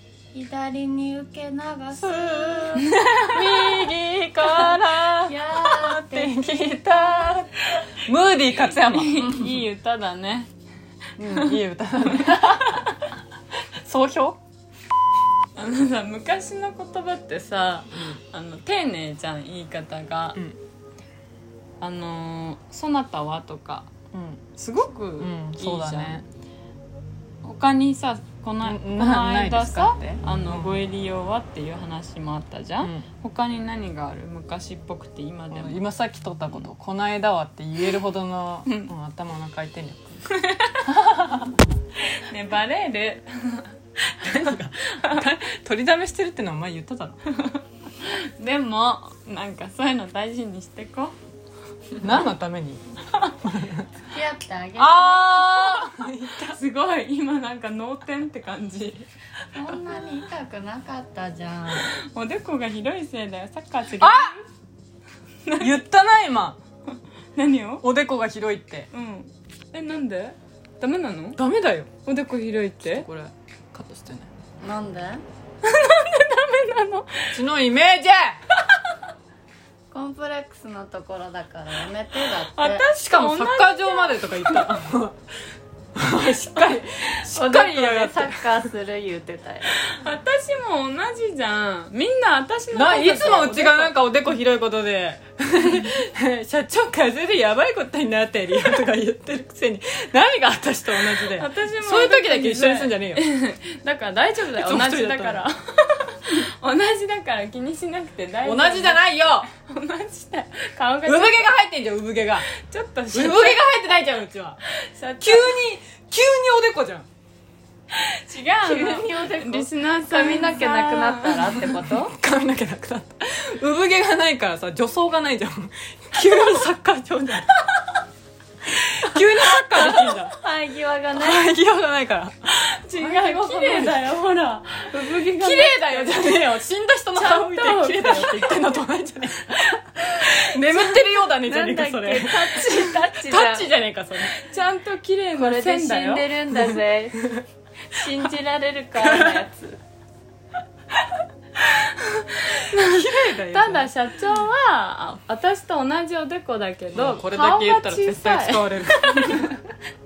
左に受け流す右からやってできたムーディ勝山、いい歌だねうん、いい歌だね総評あのさ昔の言葉ってさ、あの丁寧じゃん言い方が、うんあの「そなたは?」とかうすごくん、いいじゃそん、うだね他にさこのなこのない間ですかさって「あのうんご入り用は?」っていう話もあったじゃん、うん他に何がある昔っぽくて今でも、今さっき取ったこと「こないだは」って言えるほどの、うんうん頭の回転力ねバレる取りだめしてるってのは前言っただろでもなんかそういうの大事にしてこ 何のため に付き合ってあげるああ すごい今なんか脳天って感じそんなに痛くなかったじゃんおでこが広いせいだよサッカーする言ったな今何をおでこが広いってうんえなんでダメなのダメだよおでこ広いってこれカットしてねなんであのうちのイメージコンプレックスのところだからやめてだって私しかもサッカー場までとか言った しっか りしっかり言いやがでってサッカーする言うてたよ私も同じじゃんみんな私のないつもうちがなんかかおでこ広いこと で社長風でやばいことになってるよとか言ってるくせに何が私と同じで私もそういう時だけ一緒にすんじゃね えよだから大丈夫だよいつも同一じ人だだったかのら同じだから 気にしなくて大丈同夫じじゃないよ同じだよ顔が産毛が入ってんじゃん産毛がちょっと産毛が入ってないじゃんうちは社急に急におでこじゃん長違うの急におでこリスナーさん髪の毛なくなったらってこと 髪の毛なくなった産毛がないからさ女装がないじゃん急にサッカー場じゃん急にサッカーできんじゃん生え際がね生え際がないから違う綺麗だよほら産毛が綺麗だよじゃねえよ死んだ人の顔見てちゃんと綺麗だよ って言ってんのと同じじゃねえ眠ってるようだねじなゃねえんだっけかそタッれチタッチタじゃんッチじゃねえかそれちゃんと綺麗こなれで線死んだよでるんだ ぜ信じられるかのやつ麗だよただ社長はあ私と同じおでこだけもどうこれだけ言ったら顔が小絶対さい使われる